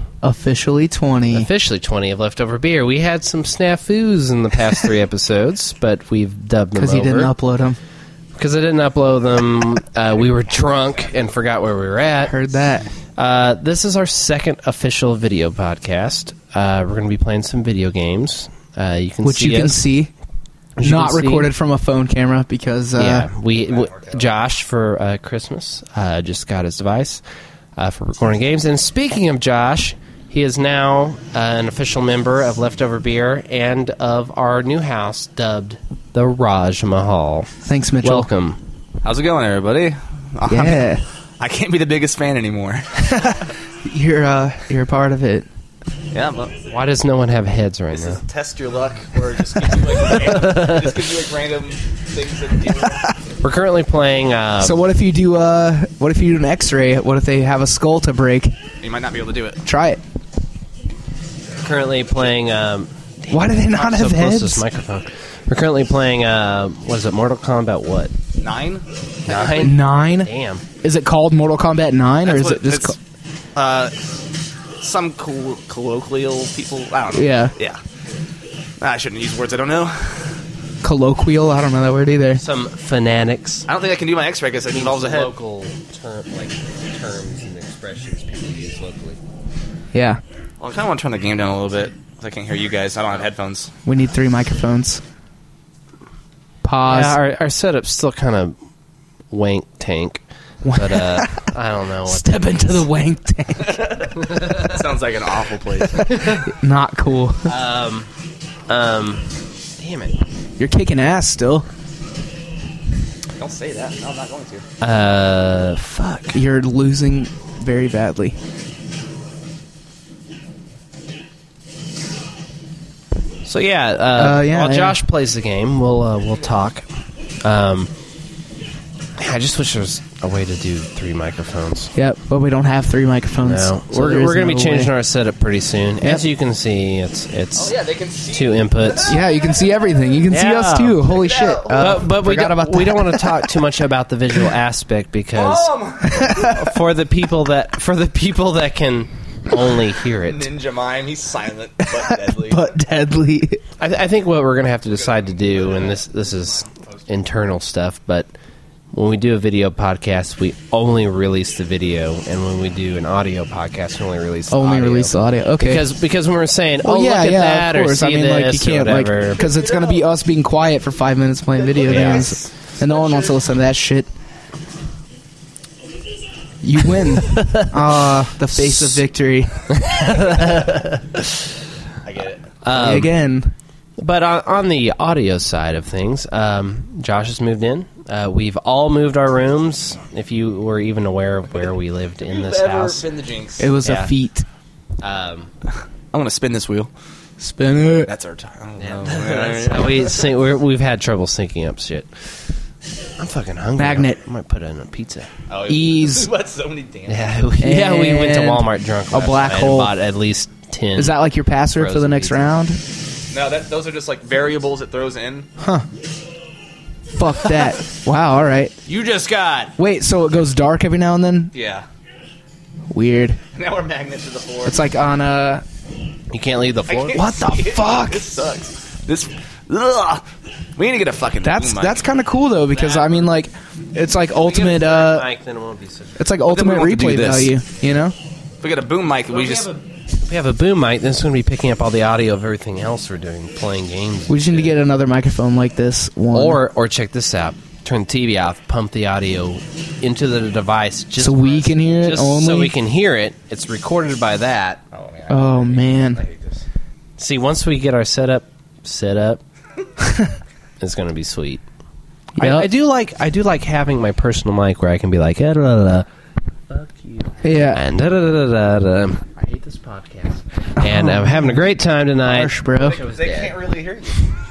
Officially 20. officially 20 of Leftover Beer. We had some snafus in the past three episodes, but we've dubbed them Because he didn't over. upload them. because I didn't upload them. uh, we were drunk and forgot where we were at. Heard that. Uh, this is our second official video podcast. Uh, we're going to be playing some video games. Uh, you can Which see you can us. see. Which you Not can see. recorded from a phone camera because uh, yeah, we w- Josh for uh, Christmas uh, just got his device uh, for recording games. And speaking of Josh, he is now uh, an official member of Leftover Beer and of our new house dubbed the Raj Mahal. thanks, Mitchell. Welcome. How's it going, everybody? Yeah, I can't be the biggest fan anymore. you're uh, you're a part of it. yeah, but Why does no one have heads right now? test your luck, or just gives you like random, just gives you like random things that We're currently playing. Uh, So what if you do uh, what if you do an X-ray? What if they have a skull to break? do. You might not be able to do it. Try it. currently playing. Um, Why do they not so have close to heads? this microphone. We're currently playing. Uh, what is it? Mortal Kombat. What? Nine. Nine. Nine? Damn. Is it called Mortal Kombat Nine, or That's is what- it that's- just? ca- Uh, some coll- colloquial people. I don't know. Yeah. Yeah. I shouldn't use words I don't know. colloquial? I don't know that word either. Some fanatics. I don't think I can do my X-ray because it involves a head. local term, like terms and expressions people use locally. Yeah, Well, I kind of want to turn the game down a little bit. 'cause I can't hear you guys. I don't have headphones. we need three microphones. Pause. Yeah, our, our setup's still kind of wank tank, but uh, I don't know. What Step into the wank tank. That sounds like an awful place. Not cool. Damn it! You're kicking ass still. don't say that. No, I'm not going to. Uh, fuck. You're losing very badly. So yeah, uh, Uh, yeah, while yeah. Josh plays the game, we'll uh, we'll talk. Um, I just wish there was a way to do three microphones. Yep, but we don't have three microphones. No, so eh? we're, there we're is going to no be changing way. our setup pretty soon. As you can see, it's it's Oh yeah, they can see. two inputs. Yeah, you can see everything. You can see Yeah. us too. Holy Check shit! it out. Uh, but but we forgot don't, about we that. don't want to talk too much about the visual aspect because Mom! for the people that for the people that can only hear it, Ninja mime. He's silent but deadly. But deadly. I, I think what we're gonna have to decide to do, and this this is internal stuff, but when we do a video podcast, we only release the video, and when we do an audio podcast, we only release the Only audio. release the audio. Okay. because because when we're saying well, oh yeah, look at yeah, that of or course. see I mean, this like you can't or like whatever, because it's gonna be us being quiet for five minutes playing video Yeah. games, and no one wants to listen to that shit. You win. Ah, the face of victory I get it. um, again. But on, on the audio side of things, um, Josh has moved in. Uh, we've all moved our rooms. If you were even aware of where we lived in this house, been the jinx? It was Yeah. a feat. um, I want to spin this wheel. Spin it. That's our time. so we syn- we're, we've had trouble syncing up shit. I'm fucking hungry. Magnet. I might put in a pizza. Oh, Ease. What so many damn? Yeah, we, yeah. We went to And Walmart drunk. a last black night and hole. Bought at least ten. Is that like your password for the Frozen next pizza. round? No, that, those are just like variables it throws in. Fuck that. wow, all right. You just got. Wait, so it goes dark every now and then? Yeah. Weird. Now we're magnets to the floor. It's like on uh, a. you can't leave the I floor? can't What the see it. fuck? This sucks. This. Ugh. We need to get a fucking. That's boom mic. that's kind of cool though because I mean like it's like ultimate uh Mike, then it won't be such. it's like then we ultimate don't have to do replay this. value, you know? If we get a boom mic, we just. If we have a boom mic, then it's going to be picking up all the audio of everything else we're doing, playing games. We just need to get another microphone like this one. Or or check this out. Turn the TV off. Pump the audio into the device just So we can hear it just only? so we can hear it. It's recorded by that. Oh, man. Oh man. See, once we get our setup set up, it's gonna be sweet. I, Yep. I do like I do like having my personal mic where I can be like eh, da, da, da, fuck you Yeah. and da, da, da, da, da, da. I hate this podcast and I'm having a great time tonight. Harsh, bro. They, they can't really hear you.